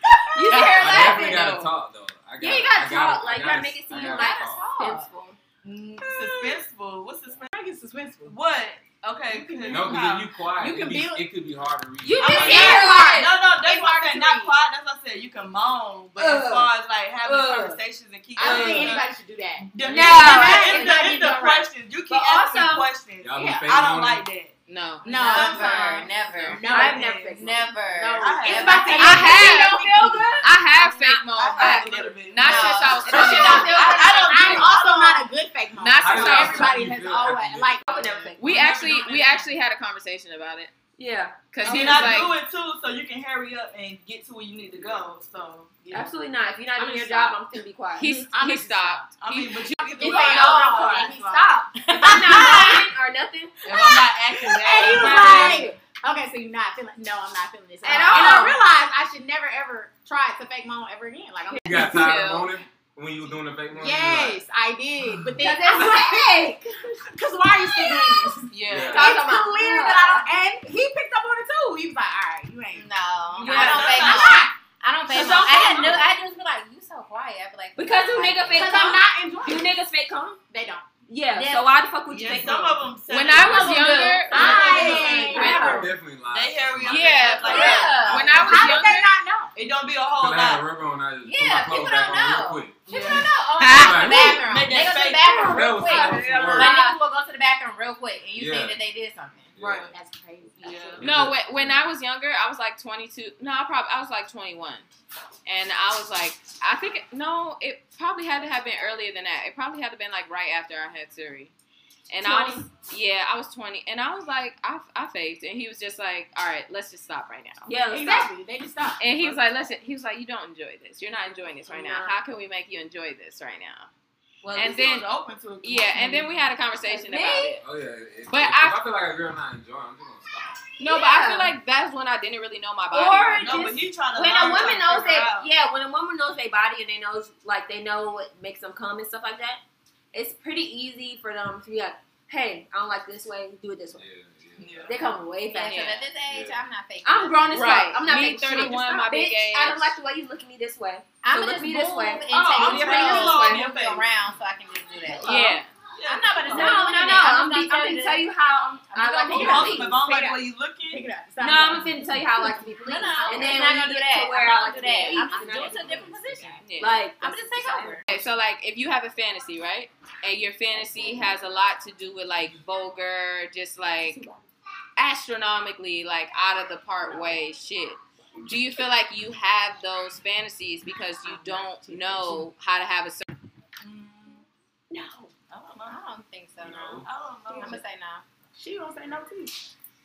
You see her I laughing definitely gotta though. talk though. I gotta, Yeah, you gotta I talk, I like, you gotta make it I seem gotta like- talk. That's all. Mm, suspenseful. What's suspenseful? Make it suspenseful. What? What? Okay. good. No, because How? if you quiet, You it, can could be, build- it could be hard to read. You I'm can not hear quiet. it. No, no, that's It's why hard I said to not read. quiet. That's why I said you can moan, but as Ugh. far as like having Ugh. conversations and keep. I don't think Ugh. anybody should do that. The, No, no, it's, it's the, not it's even the right. questions. You keep But asking also- questions. Oh, Y'all be Yeah, fading I don't on like it. that. No. No, Never, never. never, No, I've never fixed mine. never. No, I it's have. about to I have. You don't feel good? I have fake moan. I I- have a little bit. Not No. since I was It twenty. don't feel good. I- I don't I'm do it. also I not a good fake mom. Not I since I know was everybody trying to has do it. I always did. like I would never fake. We I'm never actually doing we that. actually had a conversation about it Yeah, because I he mean, was I like, do it too, so you can hurry up and get to where you need to go. So yeah. absolutely not. If you're not I'm doing your gonna job, I'm gonna be quiet. he I'm he just- stopped. I mean, but you can it's do like it. oh, and he stopped. If I'm not moaning or nothing. If I'm not acting And he was that, like, okay, so you're not feeling, no, I'm not feeling this. At And all. I realized I should never ever try to fake mom ever again. Like, I'm You got tired of moaning when you were doing the fake moan? You yes, I did. But then Because I was like, because why are you still doing this? yeah. Talk It's about- clear that I don't, and he picked up on it too. He was like, all right, you No, ain't. I don't Yeah, that's fake not- mom. I don't fake That's mom. I not had fake no. mom. I just be like, you so quiet. I be like, Because you nigga fake Because mom. I'm not enjoying You it. niggas fake home? They don't. Yeah. Yeah. So why the fuck would you Yeah, fake some home? of them. say- When I Some of was them do. younger, I lied. never. They definitely lied. They hurry up. Yeah, and stuff for like real. that. When I was How did they younger, not know? it don't be a Cause whole I had a lot. rubber on. I just Yeah, people put my clothes don't back on know. real quick. People Yeah. don't know. Oh, Ah. they go to the bathroom. Make They go that to the face. bathroom That real was quick. the worst word. My niggas will go to the bathroom real quick, and you Yeah. think that they did something. Right. That's crazy. Yeah. no. wh- When I was younger, I was like 22. No, I probably I was like 21, and I was like, I think no, it probably had to have been earlier than that. It probably had to been like right after I had Siri. And I was, yeah, I was 20, and I was like, I, I faked, and he was just like, all right, let's just stop right now. Yeah. Let's stop. Exactly. They just stopped. And he was like, listen, he was like, you don't enjoy this. You're not enjoying this right now. No. How can we make you enjoy this right now? Well, And this then- one's open to it. Yeah, and then we had a conversation Me? about it. Oh yeah. If, But if, I- if I feel like a girl not enjoying, I'm just gonna stop. No, but I Yeah. feel like that's when I didn't really know my Or- body. No, but he trying to. When a learn, woman trying to knows figure that, out. yeah, when a woman knows their body and they knows like they know what makes them come and stuff like that, it's pretty easy for them to be like, "Hey, I don't like this way. Do it this way." Yeah, yeah. Yeah. They come way Yeah, faster. so at this age, Yeah. I'm not faking. I'm grown as Right. fuck. I'm not Me, making shit. 31, Just stop, my big bitch. I don't ass. like the way you look at me this way. I'm So gonna look just me this move way. and take Oh, control I'm gonna move and in your move face. around so I can just do that. Yeah. I'm not about to say No, no, no. anything. I'm, just be, I'm gonna tell you how I'm, I like You to be Yeah. also, if pleased. I don't like Yeah. where you Pick looking, it up. Stop. No, I'm gonna tell you how I like to be No, pleased. no, and it's then not gonna when you do get that. To I'm where not I gonna like do to that. be I'm pleased, just doing it to not a gonna different position. yeah. Like I'm gonna take over. Okay, so like if you have a fantasy, right? And your fantasy has a lot to do with like vulgar, just like astronomically, like out of the part way shit. Do you feel like you have those fantasies because you don't know how to have a certain? No. Mm. I don't know. I don't think so. No. No. I I'm don't know. gonna say no. She don't say no to you.